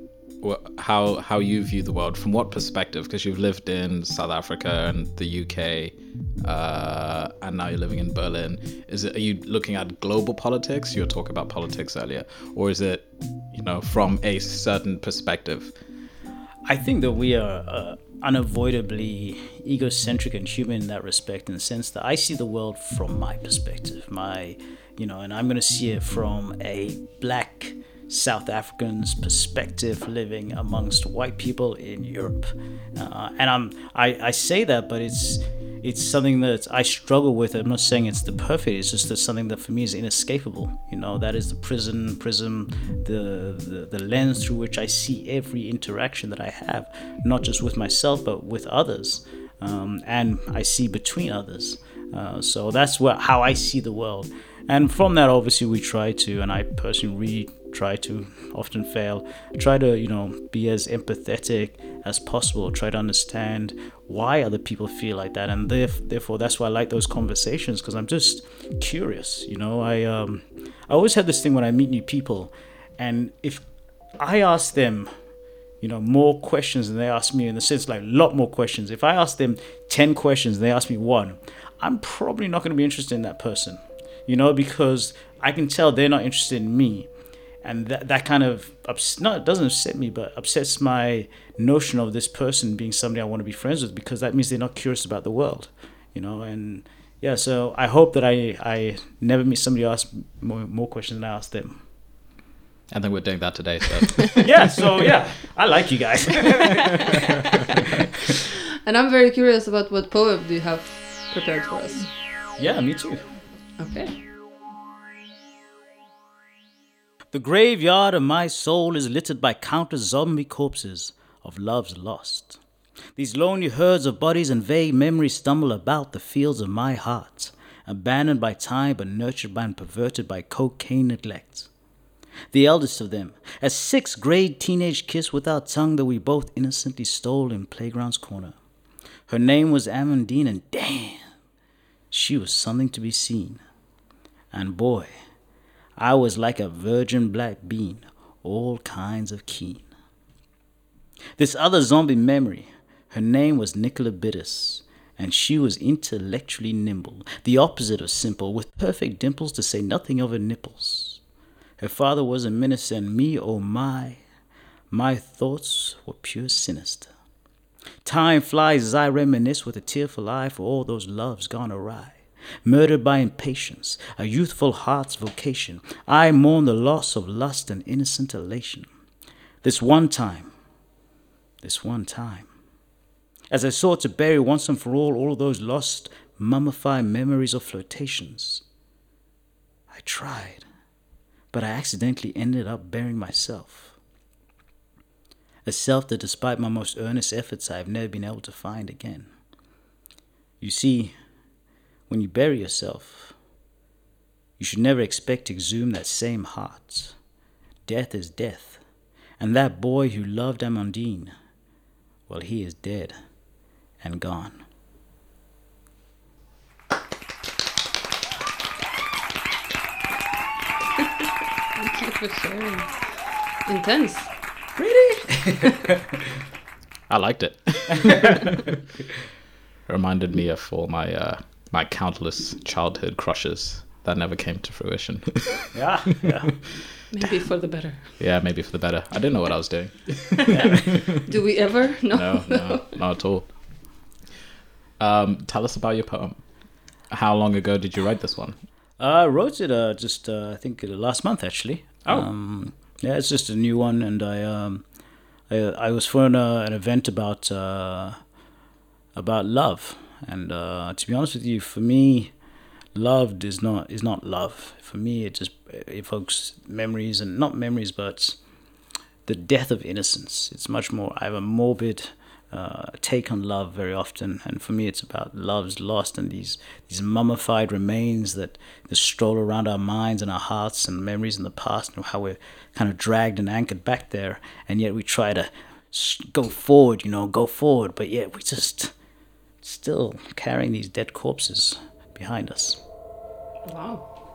how how you view the world from what perspective? Because you've lived in South Africa and the UK uh, and now you're living in Berlin. Is it are you looking at global politics? You were talking about politics earlier. Or is it you know from a certain perspective? I think that we are uh, unavoidably egocentric and human in that respect, in the sense that I see the world from my perspective, my, you know, and I'm going to see it from a black South African's perspective living amongst white people in Europe. Uh, and I'm, I, I say that, but it's, it's something that I struggle with. I'm not saying it's the perfect. It's just that something that for me is inescapable. You know, that is the prison prism, the, the the lens through which I see every interaction that I have, not just with myself but with others, um, and I see between others. Uh, so that's what how I see the world. And from that, obviously, we try to, and I personally really try to, often fail, try to, you know, be as empathetic as possible, try to understand why other people feel like that. And therefore, that's why I like those conversations because I'm just curious, you know. I, um, I always have this thing when I meet new people, and if I ask them, you know, more questions than they ask me, in the sense like a lot more questions, if I ask them 10 questions and they ask me one, I'm probably not going to be interested in that person you know, because I can tell they're not interested in me. And that, that kind of, ups- not, it doesn't upset me, but upsets my notion of this person being somebody I want to be friends with because that means they're not curious about the world, you know, and yeah, so I hope that I, I never meet somebody who asks more, more questions than I ask them. I think we're doing that today. So. yeah, so yeah, I like you guys. and I'm very curious about what poem do you have prepared for us? Yeah, me too. Okay. The graveyard of my soul is littered by countless zombie corpses of loves lost. These lonely herds of bodies and vague memories stumble about the fields of my heart, abandoned by time but nurtured by and perverted by cocaine neglect. The eldest of them, a sixth grade teenage kiss without tongue that we both innocently stole in playground's corner. Her name was Amandine, and damn, she was something to be seen. And boy, I was like a virgin black bean, all kinds of keen. This other zombie memory, her name was Nicola Bittis, and she was intellectually nimble, the opposite of simple, with perfect dimples to say nothing of her nipples. Her father was a minister, and me, oh my, my thoughts were pure sinister. Time flies as I reminisce with a tearful eye for all those loves gone awry murdered by impatience, a youthful heart's vocation. I mourn the loss of lust and innocent elation. This one time, this one time, as I sought to bury once and for all all those lost, mummified memories of flirtations, I tried, but I accidentally ended up burying myself. A self that, despite my most earnest efforts, I have never been able to find again. You see, when you bury yourself, you should never expect to exhume that same heart. Death is death, and that boy who loved Amandine, well, he is dead and gone. Thank you for sharing. Intense. Really? I liked it. Reminded me of all my uh, my countless childhood crushes that never came to fruition. yeah, yeah. Maybe for the better. Yeah, maybe for the better. I didn't know what I was doing. Do we ever? No. No, no, not at all. Um, tell us about your poem. How long ago did you write this one? I wrote it uh, just uh, I think uh, last month actually. Oh. Um, yeah, it's just a new one, and I um, I, I was for an, uh, an event about uh, about love, and uh, to be honest with you, for me, loved is not is not love. For me, it just evokes memories and not memories, but the death of innocence. It's much more. I have a morbid uh, take on love very often, and for me, it's about love's lost and these these mummified remains that, that stroll around our minds and our hearts and memories in the past, and how we're kind of dragged and anchored back there, and yet we try to go forward, you know, go forward, but yet we just still carrying these dead corpses behind us. Wow.